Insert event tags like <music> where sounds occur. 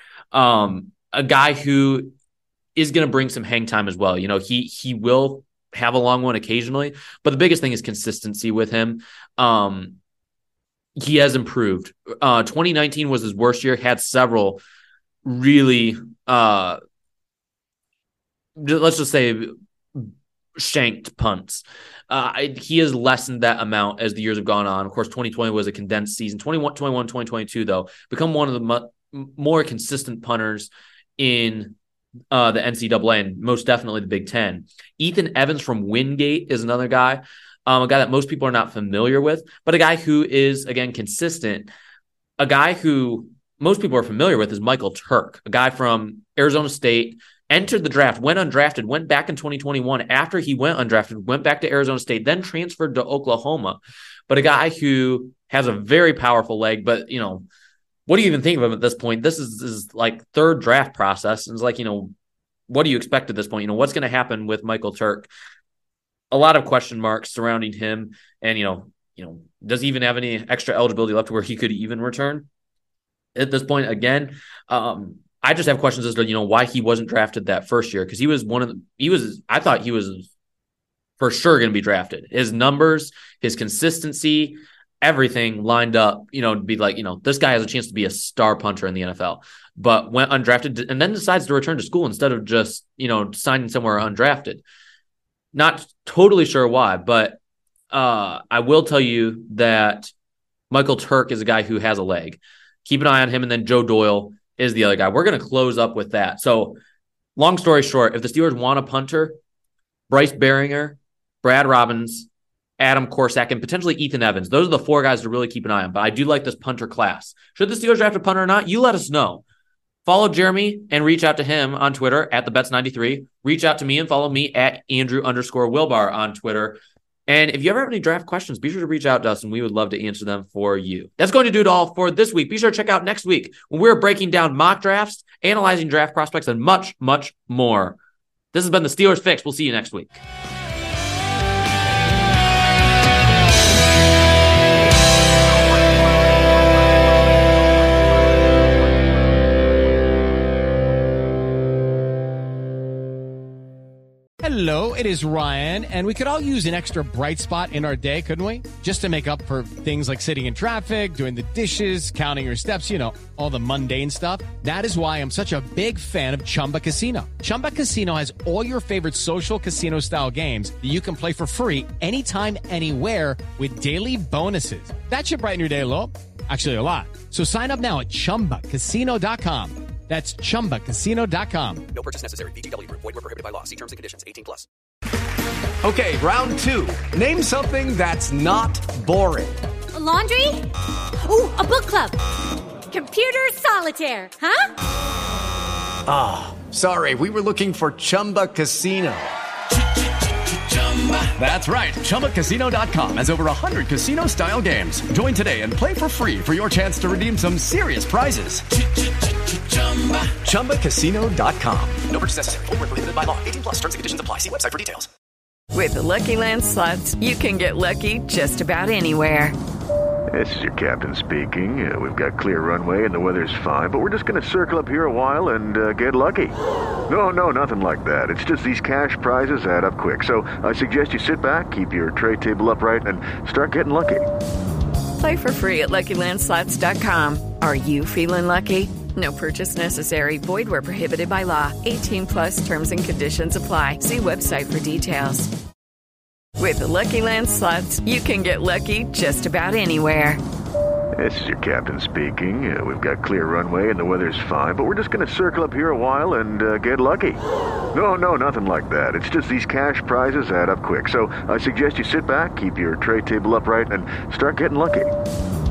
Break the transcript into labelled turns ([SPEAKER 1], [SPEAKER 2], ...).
[SPEAKER 1] Um, a guy who is going to bring some hang time as well. You know, he he will have a long one occasionally, but the biggest thing is consistency with him. Um, he has improved. Uh, 2019 was his worst year. Had several really, uh, let's just say, shanked punts. Uh, he has lessened that amount as the years have gone on. Of course, 2020 was a condensed season. 21, 21 2022, though, become one of the mu- more consistent punters in uh, the NCAA and most definitely the Big Ten. Ethan Evans from Wingate is another guy, um, a guy that most people are not familiar with, but a guy who is, again, consistent. A guy who most people are familiar with is Michael Turk, a guy from Arizona State, entered the draft, went undrafted, went back in 2021 after he went undrafted, went back to Arizona State, then transferred to Oklahoma. But a guy who has a very powerful leg, but you know, what do you even think of him at this point? This is, is like third draft process. And it's like, you know, what do you expect at this point? You know, what's going to happen with Michael Turk? A lot of question marks surrounding him. And, you know, you know, does he even have any extra eligibility left where he could even return at this point? Again, um, I just have questions as to you know why he wasn't drafted that first year because he was one of the he was I thought he was for sure going to be drafted. His numbers, his consistency, everything lined up, you know, to be like, you know, this guy has a chance to be a star punter in the NFL, but went undrafted and then decides to return to school instead of just, you know, signing somewhere undrafted. Not totally sure why, but uh, I will tell you that Michael Turk is a guy who has a leg. Keep an eye on him. And then Joe Doyle is the other guy. We're going to close up with that. So, long story short, if the Steelers want a punter, Bryce Baringer, Brad Robbins, Adam Korsak, and potentially Ethan Evans. Those are the four guys to really keep an eye on. But I do like this punter class. Should the Steelers draft a punter or not? You let us know. Follow Jeremy and reach out to him on Twitter at the Bets93. Reach out to me and follow me at Andrew underscore Wilbar on Twitter. And if you ever have any draft questions, be sure to reach out to us and we would love to answer them for you. That's going to do it all for this week. Be sure to check out next week when we're breaking down mock drafts, analyzing draft prospects, and much, much more. This has been the Steelers Fix. We'll see you next week.
[SPEAKER 2] Hello, it is Ryan, and we could all use an extra bright spot in our day, couldn't we? Just to make up for things like sitting in traffic, doing the dishes, counting your steps, you know, all the mundane stuff. That is why I'm such a big fan of Chumba Casino. Chumba Casino has all your favorite social casino style games that you can play for free anytime, anywhere with daily bonuses. That should brighten your day a little. Actually, a lot. So sign up now at chumbacasino.com. That's ChumbaCasino.com.
[SPEAKER 3] No purchase necessary. VGW. Void were prohibited by law. See terms and conditions. 18 plus.
[SPEAKER 4] Okay, round two. Name something that's not boring.
[SPEAKER 5] A laundry? Ooh, a book club. Computer solitaire, huh?
[SPEAKER 4] Ah, oh, sorry, we were looking for Chumba Casino. That's right. ChumbaCasino.com has over 100 casino style games. Join today and play for free for your chance to redeem some serious prizes. ChumbaCasino.com.
[SPEAKER 3] No purchase necessary. Full prohibited by law. 18 plus terms and conditions apply. See website for details.
[SPEAKER 6] With the Lucky Land slots, you can get lucky just about anywhere.
[SPEAKER 7] This is your captain speaking. Uh, we've got clear runway and the weather's fine, but we're just going to circle up here a while and uh, get lucky. <gasps> No, no, nothing like that. It's just these cash prizes add up quick. So I suggest you sit back, keep your tray table upright, and start getting lucky.
[SPEAKER 6] Play for free at LuckyLandSlots.com. Are you feeling lucky? No purchase necessary. Void where prohibited by law. 18 plus terms and conditions apply. See website for details. With Lucky Land slots, you can get lucky just about anywhere.
[SPEAKER 7] This is your captain speaking. Uh, we've got clear runway and the weather's fine, but we're just going to circle up here a while and uh, get lucky. No, no, nothing like that. It's just these cash prizes add up quick. So I suggest you sit back, keep your tray table upright, and start getting lucky.